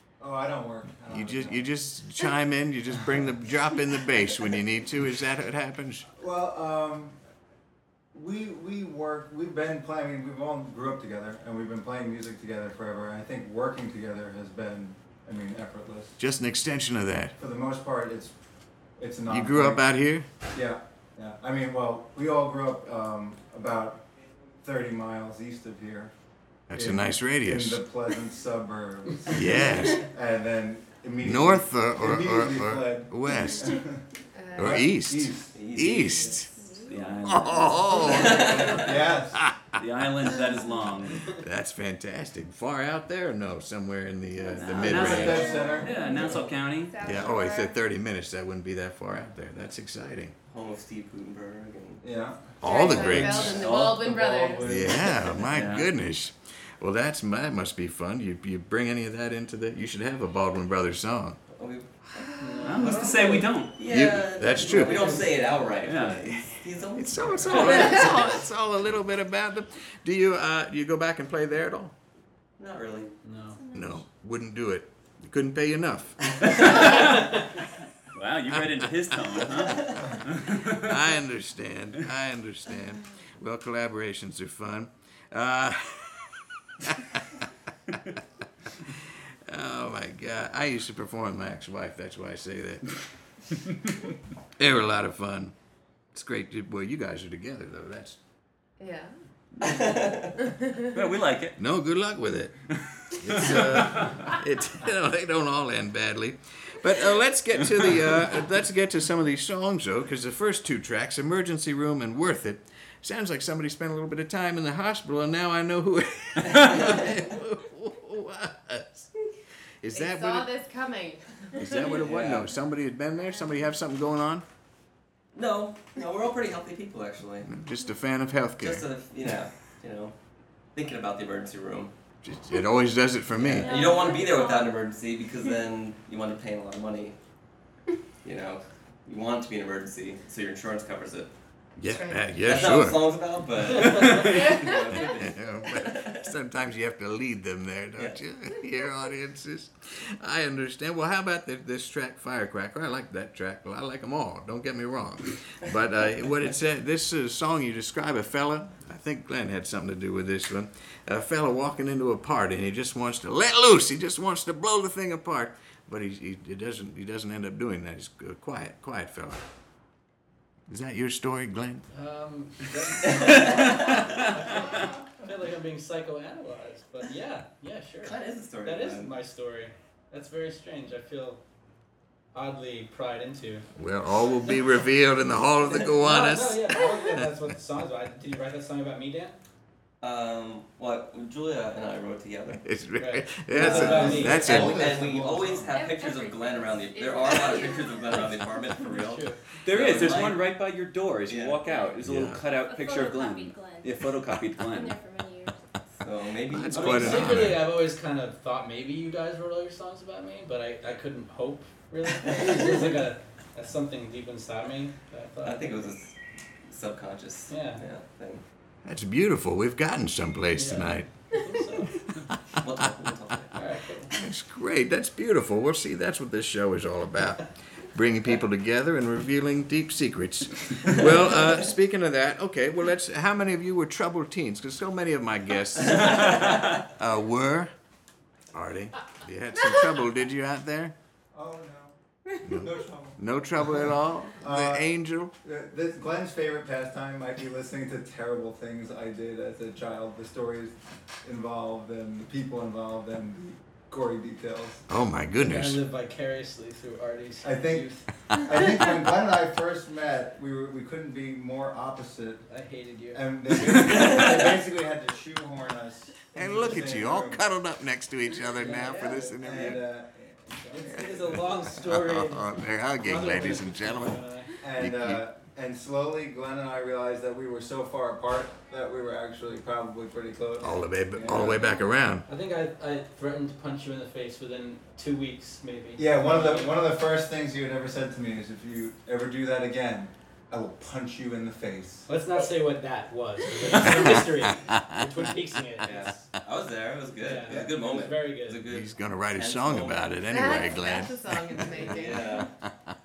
Oh, I don't work. I don't You have a just job. you just chime in. You just bring the drop in the bass when you need to. Is that what happens? Well, um, we we work. We've been playing. I mean, we've all grew up together, and we've been playing music together forever. And I think working together has been, I mean, effortless. Just an extension of that. For the most part, it's it's not. You grew up out here. Yeah, yeah. I mean, well, we all grew up um, about thirty miles east of here That's a nice radius. in the pleasant suburbs, Yes, and then immediately north or or, immediately or, fled. or west Uh, or east. East. East. The island, Oh. Yes. the island that is long. That's fantastic. Far out there, or no? Somewhere in the uh, the Uh, mid not range. that- Dead center. Yeah, Nassau County. South Yeah. Oh, I Shore. said 30 minutes. That wouldn't be that far out there. That's exciting. Home of Steve Gutenberg and Yeah. All the Jerry Seinfeld greats. And the All Baldwin the brothers. Baldwin. Yeah. My Yeah. goodness. Well, that's that must be fun. You you bring any of that into the? You should have a Baldwin Brothers song. oh, we, Well, who's to say we don't? yeah. that's we- true. We don't say it outright. Yeah. but it's- He's always It's all it's all, it's all, it's all a little bit about them. Do you uh you go back and play there at all? not really. No. No, wouldn't do it. Couldn't pay you enough. Wow, you read into his tone, huh? I understand. I understand. Well, collaborations are fun. Uh, oh my God! I used to perform with my ex-wife. That's why I say that. they were a lot of fun. It's great. to- Well, you guys are together though. That's Yeah. Well, we like it. no good luck with it. It's, uh, it you know, they don't all end badly. But uh, let's get to the uh, let's get to some of these songs though, because the first two tracks, "Emergency Room" and "Worth It," sounds like somebody spent a little bit of time in the hospital, and now I know who it was. Is They that saw what? this coming. It, is that what it was? Yeah. No, somebody had been there. Somebody have something going on. No, no, we're all pretty healthy people actually. Just a fan of healthcare. Just a, you know, you know, thinking about the emergency room. Just- it always does it for me. And you don't want to be there without an emergency because then you wind up paying a lot of money. You know, you want it to be an emergency so your insurance covers it. Yeah, Right. uh, yeah, That's not what sure. the song's about, but. But Sometimes you have to lead them there, don't you? Your audiences. I understand. Well, how about the, this track, Firecracker? I like that track. Well, I like them all. Don't get me wrong. But uh, what it said, this uh, song you describe a fella. I think Glenn had something to do with this one. A fella walking into a party and he just wants to let loose. He just wants to blow the thing apart. But he, he, he doesn't. He doesn't end up doing that. He's a quiet, quiet fella. Is that your story, Glenn? Um, I feel like I'm being psychoanalyzed, but yeah, yeah, sure. that is the story. That is man. my story. That's very strange. I feel oddly pried into. Well, all will be revealed in the Hall of the No, Gowanus. no, yeah, I don't think that's what the song's about. Did you write that song about me, Dan? Um, what Julia and I wrote together. It's Right. that's a, that's and, a, and we always have pictures of Glenn around the. There are a lot of pictures of Glenn around the apartment for real. Sure. There So is. There's like- one right by your door as you Yeah. walk out. There's a little Yeah. cutout A picture of photocopied Glenn. Glenn. Yeah, photocopied I've been Glenn. there for many years. So maybe That's I quite mean, an secretly, honor. I've always kind of thought maybe you guys wrote all your songs about me, but I, I couldn't hope really. There's like a, a something deep inside me that I thought. I think it was a s- subconscious. Yeah. thing. that's beautiful. We've gotten someplace Yeah. tonight. I think so. We'll talk. We'll talk. All right, cool. That's great. That's beautiful. Well, see, that's what this show is all about. Bringing people together and revealing deep secrets. Well, uh, speaking of that, okay. Well, let's. How many of you were troubled teens? Because so many of my guests uh, were. Artie, you had some trouble, did you, out there? Oh no, no trouble. No trouble at all. Uh, the angel. Uh, This Glenn's favorite pastime might be listening to terrible things I did as a child. The stories involved and the people involved and the gory details. Oh my I goodness. live vicariously through Artie's I think- youth. I think when Glenn and I first met, we were we couldn't be more opposite, I hated you. and they basically, they basically had to shoehorn us. into And the look at same you, all room. cuddled up next to each other now for this And, interview. uh, It's, it is a long story. They're hugging, Another ladies way. and gentlemen. Uh, and You- you- uh, and slowly, Glenn and I realized that we were so far apart that we were actually probably pretty close. All the way, all the way back around. I think I, I threatened to punch you in the face within two weeks, maybe. Um, Yeah, one of the one of the first things you had ever said to me is if you ever do that again, I will punch you in the face. Let's not say what that was. because It's a mystery. You're Twin Peaksing it. Yeah. It's- I was there. It was good. It was a It was good moment. very It was a good. good. He's gonna write a And song so- about it anyway, that's, Glenn. That's a song in the making. Yeah.